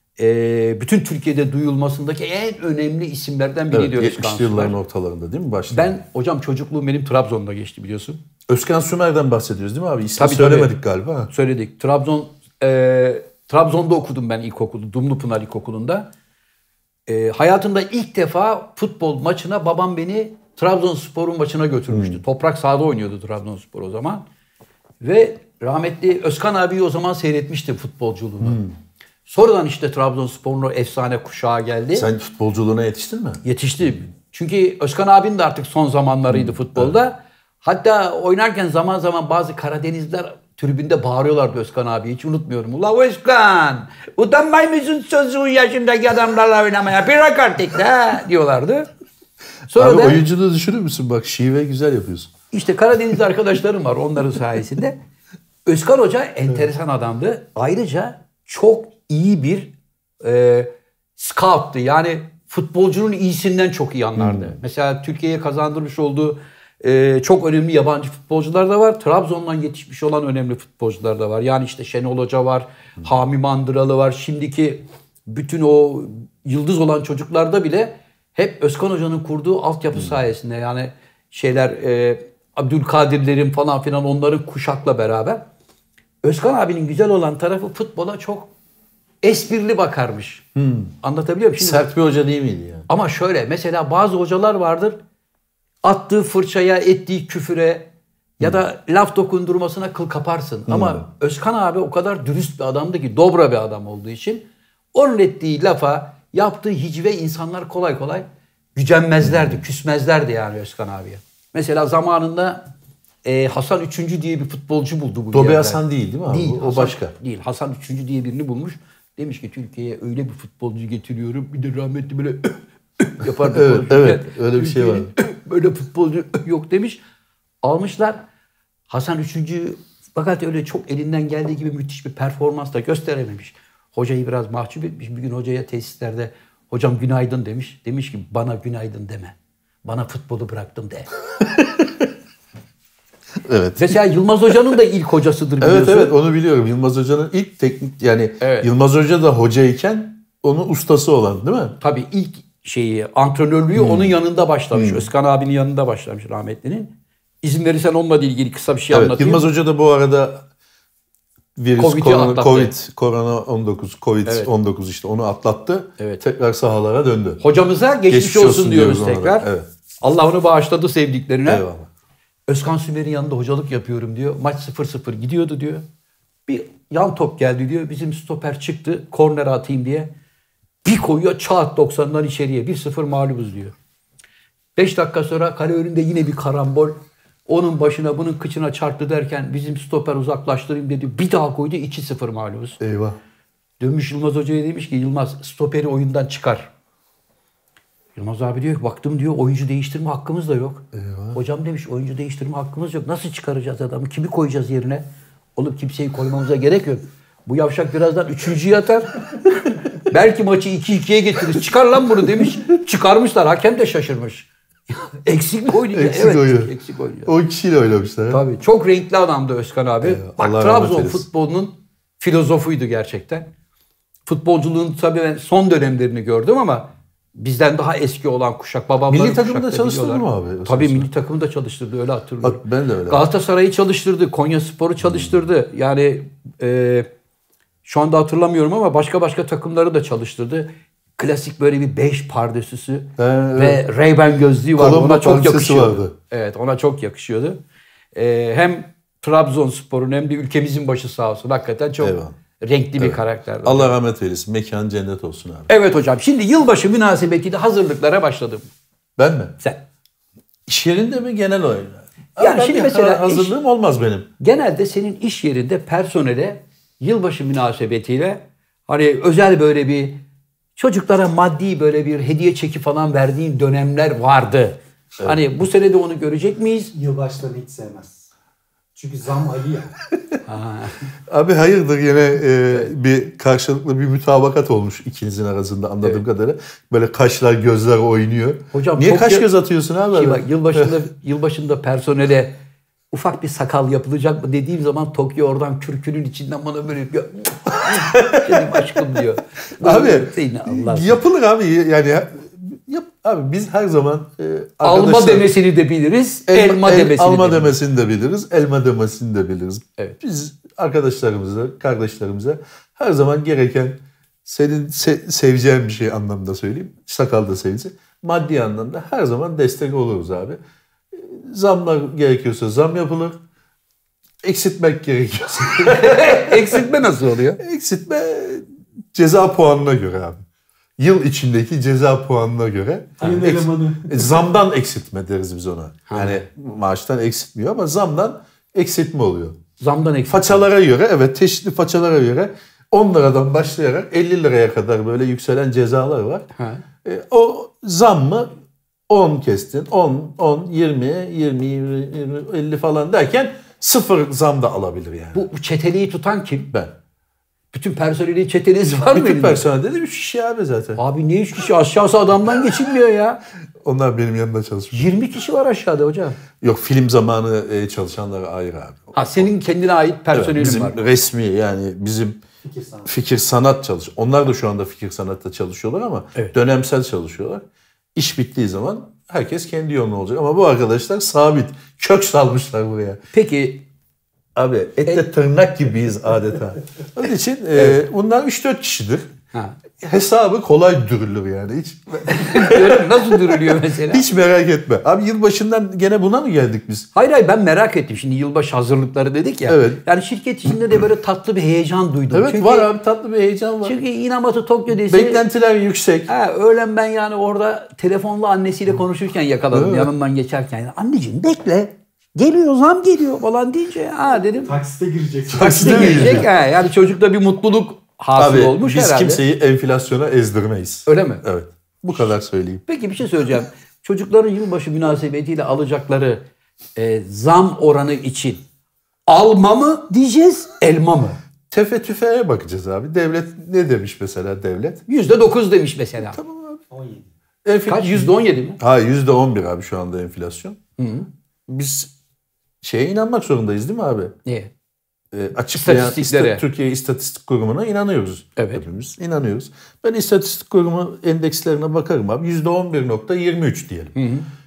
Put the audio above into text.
e, bütün Türkiye'de duyulmasındaki en önemli isimlerden biri Evet, diyor 70'li Özkan yılların Sümer. ortalarında değil mi başladı? Ben hocam çocukluğum benim Trabzon'da geçti biliyorsun. Özkan Sümer'den bahsediyoruz değil mi abi? İsmi Tabii, söylemedik tabii. galiba. ha. Söyledik. Trabzon e, Trabzon'da okudum ben ilkokulu. Dumlupınar İlkokulu'nda. E, hayatımda ilk defa futbol maçına babam beni Trabzonspor'un maçına götürmüştü. Toprak sahada oynuyordu Trabzonspor o zaman. Ve rahmetli Özkan abiyi o zaman seyretmişti futbolculuğunu. Sonradan işte Trabzonspor'un o efsane kuşağı geldi. Sen futbolculuğuna yetiştin mi? Yetişti. Çünkü Özkan abinin de artık son zamanlarıydı futbolda. Hatta oynarken zaman zaman bazı Karadenizler tribünde bağırıyorlardı Özkan abi. Hiç unutmuyorum. Ula Özkan! Utanmay mısın sözün yaşındaki adamlarla oynamaya? Bırak artık da diyorlardı. Sonra abi da oyunculuğu düşünür müsün? Bak şive güzel yapıyorsun. işte Karadenizli arkadaşlarım var onların sayesinde. Özkan Hoca enteresan adamdı. Ayrıca çok iyi bir e, scout'tu. Yani futbolcunun iyisinden çok iyi anlardı. Mesela Türkiye'ye kazandırmış olduğu e, çok önemli yabancı futbolcular da var. Trabzon'dan yetişmiş olan önemli futbolcular da var. Yani işte Şenol Hoca var, Hami Mandıralı var. Şimdiki bütün o yıldız olan çocuklarda bile hep Özkan Hoca'nın kurduğu altyapı sayesinde yani şeyler e, Abdülkadirlerin falan filan onların kuşakla beraber Özkan abinin güzel olan tarafı futbola çok esprili bakarmış. Anlatabiliyor muyum? Şimdi, Sert bir hoca değil miydi yani? Ama şöyle mesela bazı hocalar vardır attığı fırçaya, ettiği küfüre ya da Hmm. laf dokundurmasına kıl kaparsın. Ama Özkan abi o kadar dürüst bir adamdı ki dobra bir adam olduğu için onun ettiği lafa, yaptığı hicve insanlar kolay kolay Hmm. gücenmezlerdi, küsmezlerdi yani Özkan abiye. Mesela zamanında e, Hasan 3. diye bir futbolcu buldu bu Dobe yerden. Hasan değil değil mi abi? O- o Hasan başka. Değil. Hasan 3. diye birini bulmuş. Demiş ki Türkiye'ye öyle bir futbolcu getiriyorum. Bir de rahmetli böyle yapar. bir Evet, konuşurken, evet. Öyle bir şey var. "Türkiye'nin böyle futbolcu yok demiş. Almışlar. Hasan 3. fakat öyle çok elinden geldiği gibi müthiş bir performans da gösterememiş. Hocayı biraz mahcup etmiş. Bir gün hocaya tesislerde hocam günaydın demiş. Demiş ki bana günaydın deme. Bana futbolu bıraktım de. Evet. Mesela Yılmaz Hoca'nın da ilk hocasıdır biliyorsun. Evet evet onu biliyorum. Yılmaz Hoca'nın ilk teknik yani Evet. Yılmaz Hoca da hocayken onun ustası olan değil mi? tabii ilk şeyi antrenörlüğü Hmm. onun yanında başlamış. Özkan abinin yanında başlamış rahmetlinin. İzin verirsen onunla ilgili kısa bir şey Evet. anlatayım. Yılmaz Hoca da bu arada virüs Covid'i korona, atlattı. Covid, korona 19, Covid 19 işte onu atlattı. Evet. Tekrar sahalara döndü. Hocamıza geçmiş, Geçmiş olsun, olsun diyoruz diyoruz ona da, tekrar. evet. Allah onu bağışladı sevdiklerine. Eyvallah. Özkan Sümer'in yanında hocalık yapıyorum diyor. Maç 0-0 gidiyordu diyor. Bir yan top geldi diyor. Bizim stoper çıktı. Korner atayım diye. Bir koyuyor çat 90'dan içeriye. 1-0 mağlubuz diyor. 5 dakika sonra kale önünde yine bir karambol. Onun başına bunun kıçına çarptı derken bizim stoper uzaklaştırayım dedi. Bir daha koydu 2-0 mağlubuz. Eyvah. Dönmüş Yılmaz Hoca'ya demiş ki Yılmaz stoperi oyundan çıkar. Yılmaz abi diyor ki, baktım diyor oyuncu değiştirme hakkımız da yok. Hocam demiş oyuncu değiştirme hakkımız yok. Nasıl çıkaracağız adamı? Kimi koyacağız yerine? Oğlum kimseyi koymamıza gerek yok. Bu yavşak birazdan üçüncüyü atar. Belki maçı 2-2'ye getiririz. Çıkar lan bunu demiş. Çıkarmışlar. Hakem de şaşırmış. eksik mi oynuyor? Eksik evet, oynuyor. Eksik oynuyor. 10 kişiyle oynamışlar. ha. Tabii çok renkli adamdı Özkan abi. Bak, Allah rahmet Trabzon eylesin. futbolunun filozofuydu gerçekten. Futbolculuğun tabii ben son dönemlerini gördüm ama bizden daha eski olan kuşak babamların Milli takımda kuşakları çalıştırdı biliyorlar. mı abi Özkan Tabii Özkan? milli takımda çalıştırdı öyle hatırlıyorum. Bak ben de öyle. Hmm. Galatasaray'ı çalıştırdı, Konya Spor'u çalıştırdı. Yani e, şu anda hatırlamıyorum ama başka başka takımları da çalıştırdı. Klasik böyle bir beş pardesüsü He, ve Ray-Ban gözlüğü vardı. Kolombo Ona çok pardesüsü yakışıyordu. vardı. Evet ona çok yakışıyordu. E, hem Trabzonspor'un hem de ülkemizin başı sağ olsun. Hakikaten çok Eyvallah. renkli bir karakterdi. Allah rahmet eylesin. Mekan cennet olsun abi. Evet hocam şimdi yılbaşı münasebetiyle hazırlıklara başladım. Ben mi? Sen. İş yerinde mi genel oyun? Yani şimdi mesela hazırlığım olmaz benim. genelde senin iş yerinde personele yılbaşı münasebetiyle hani özel böyle bir çocuklara maddi böyle bir hediye çeki falan verdiğin dönemler vardı. Hani bu sene de onu görecek miyiz? Yılbaşlarını hiç sevmez. Çünkü zam ayı ya. Abi hayırdır yine e, bir karşılıklı bir mütabakat olmuş ikinizin arasında anladığım kadarıyla. Böyle kaşlar gözler oynuyor. Hocam Niye çok kaş ya- göz atıyorsun abi? Şimdi bak yılbaşında yılbaşında personele ufak bir sakal yapılacak mı dediğim zaman Tokyo oradan kürkünün içinden bana böyle bir Benim aşkım diyor. Abi Seni Allah. yapılır abi yani yap, abi biz her zaman e, Alma arkadaşlar- demesini de biliriz, elma, El- el- demesini alma de biliriz. demesini de biliriz, elma demesini de biliriz. Evet. Biz arkadaşlarımıza, kardeşlerimize her zaman gereken senin se- seveceğin bir şey anlamında söyleyeyim. Sakal da sevinsin. Maddi anlamda her zaman destek oluruz abi. Ee, Zamlar gerekiyorsa zam yapılır. Eksiltmek gerekiyorsa. Eksiltme nasıl oluyor? Eksiltme ceza puanına göre abi. Yıl içindeki ceza puanına göre. Ayın Eks- elemanı. e, zamdan eksiltme deriz biz ona. Yani maaştan eksiltmiyor ama zamdan eksiltme oluyor. Zamdan eksiltme. Façalara göre evet çeşitli façalara göre 10 liradan başlayarak 50 liraya kadar böyle yükselen cezalar var. Ha. E, o zam mı 10 kestin 10, 10, 20, 20, 20, 20, 50 falan derken sıfır zam da alabilir yani. Bu Bu bu çeteliği tutan kim? ben. Bütün personelin çeteliği var mı? Bütün elinde? personel dedi 3 kişi abi zaten. Abi ne üç kişi aşağısı adamdan geçilmiyor ya. Onlar benim yanımda çalışmış. 20 kişi var aşağıda hocam. Yok film zamanı e, çalışanlara ayrı abi. Ha senin kendine ait personelin bizim var. resmi yani bizim Fikir sana. fikir sanat çalış. Onlar da şu anda fikir sanatta çalışıyorlar ama dönemsel çalışıyorlar. İş bittiği zaman herkes kendi yoluna olacak. Ama bu arkadaşlar sabit. Kök salmışlar buraya. Peki Abi etle tırnak gibiyiz adeta. Onun için e, bunlar 3-4 kişidir. ha. Hesabı kolay dürülür yani. Hiç, diyorum, nasıl dürülüyor mesela? hiç merak etme. Abi yılbaşından gene buna mı geldik biz? Hayır hayır ben merak ettim. Şimdi yılbaşı hazırlıkları dedik ya. Evet. Yani şirket içinde de böyle tatlı bir heyecan duydum. Evet çünkü, var abi tatlı bir heyecan var. Çünkü Inamatı Tokyo dese... Beklentiler yüksek. Ha, öğlen ben yani orada telefonla annesiyle konuşurken yakaladım yanından geçerken. Yani, Anneciğim bekle. Geliyor zam geliyor falan deyince ha dedim. Taksite gireceksin. Taksite Taksite girecek. girecek. Ha, yani çocukta bir mutluluk hasıl Abi olmuş biz herhalde. kimseyi enflasyona ezdirmeyiz. Öyle mi? Evet. Bu kadar söyleyeyim. Peki bir şey söyleyeceğim. Çocukların yılbaşı münasebetiyle alacakları e, zam oranı için alma mı diyeceğiz, elma mı? Tefe tüfeğe bakacağız abi. Devlet ne demiş mesela devlet? Yüzde dokuz demiş mesela. 17. Enfl- Kaç? Yüzde on yedi mi? Ha yüzde on bir abi şu anda enflasyon. Biz şeye inanmak zorundayız değil mi abi? Niye? E, açıklayan İstatistiklere. İsta- Türkiye İstatistik Kurumu'na inanıyoruz. Evet. Hepimiz inanıyoruz. Ben İstatistik Kurumu endekslerine bakarım abi. Yüzde on bir nokta yirmi üç diyelim.